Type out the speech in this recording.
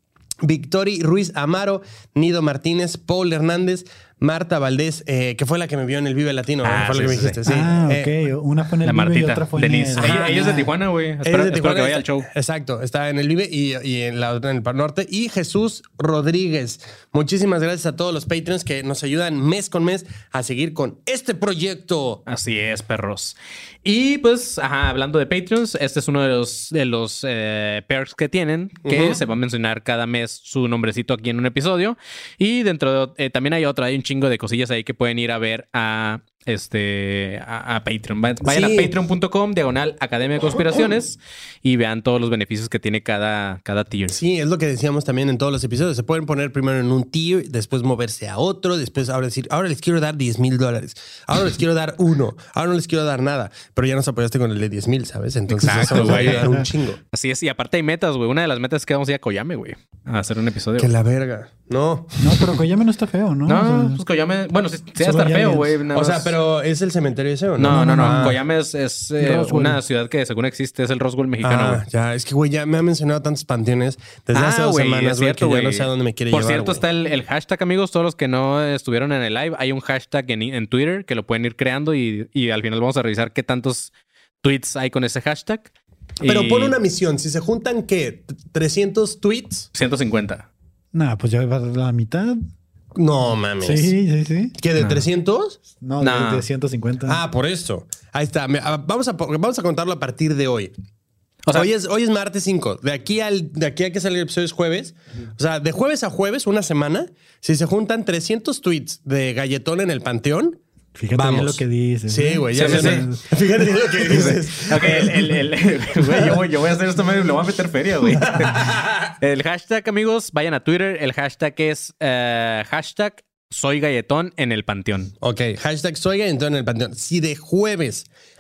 Victori Ruiz Amaro, Nido Martínez, Paul Hernández, Marta Valdés, eh, que fue la que me vio en el Vive Latino, Ah, ¿no? fue sí, lo que sí, me dijiste, sí. sí. ah, ok. Eh, Una fue en el La Vive y Martita, otra fue en Denise. el- Ella, Ah, ella es de ya. Tijuana, güey. es de Espero, espero que Tijuana, vaya al está- show. Exacto, está en el Vive y, y en la otra en el Par Norte. Y Jesús Rodríguez. Muchísimas gracias a todos los Patreons que nos ayudan mes con mes a seguir con este proyecto. Así es, perros. Y pues, ajá, hablando de Patreons, este es uno de los, de los eh, perks que tienen, que se va a mencionar cada mes su nombrecito aquí en un episodio. Y dentro de, eh, también hay otra, hay un chingo de cosillas ahí que pueden ir a ver a este a, a Patreon. Va- Vayan Sí. a patreon.com, diagonal Academia de Conspiraciones, y vean todos los beneficios que tiene cada, cada tier. Sí, es lo que decíamos también en todos los episodios. Se pueden poner primero en un tier, después moverse a otro, después ahora decir, ahora les quiero dar 10 mil dólares, ahora les quiero dar uno, ahora no les quiero dar nada, pero ya nos apoyaste con el de 10 mil, ¿sabes? Entonces Exacto, eso nos va a güey. ayudar un chingo. Así es, y aparte hay metas, güey. Una de las metas es que vamos a ir a Koyame, güey, a hacer un episodio. Que la verga. No. No, pero Koyame no está feo, ¿no? No, O sea, pues Koyame, bueno, sí, sí va a solo estar hay feo, aliens. güey. nada O sea, más. pero es el cementerio ese o No, no, no. Ah. Coyame es, es, eh, Roswell. una ciudad que según existe es el Roswell mexicano, Ah, güey. ya, es que, güey, ya me ha mencionado tantos panteones desde hace dos Ah, güey, semanas, es güey, que ya güey. no sé a dónde me quiere Por llevar, cierto, güey. está el, el hashtag, amigos. Todos los que no estuvieron en el live, hay un hashtag en, en Twitter que lo pueden ir creando y, y al final vamos a revisar qué tantos tweets hay con ese hashtag. Pero Y pon una misión, si se juntan, ¿qué? ¿300 tweets? 150. Nah, pues ya va a la mitad. No, mames. Sí, sí, sí. ¿Qué, de 300? No, Nah. de, de 150. Ah, por eso. Ahí está. Me- ah, Vamos a, po- vamos a contarlo a partir de hoy. O sea- hoy, es, hoy es martes 5. De aquí, al, de aquí a que sale el episodio es jueves. O sea, de jueves a jueves, una semana, si se juntan 300 tweets de galletón en el panteón, Fíjate vamos. bien lo que dices. Sí, ¿eh? güey. ya Sí, sí, sé. Fíjate bien lo que dices. Ok, el, el- el- güey, yo, voy- yo voy a hacer esto, me lo voy a meter feria, güey. El hashtag, amigos, vayan a Twitter. El hashtag es eh, hashtag soy galletón en el panteón. Ok, hashtag soy galletón en el panteón. Si de jueves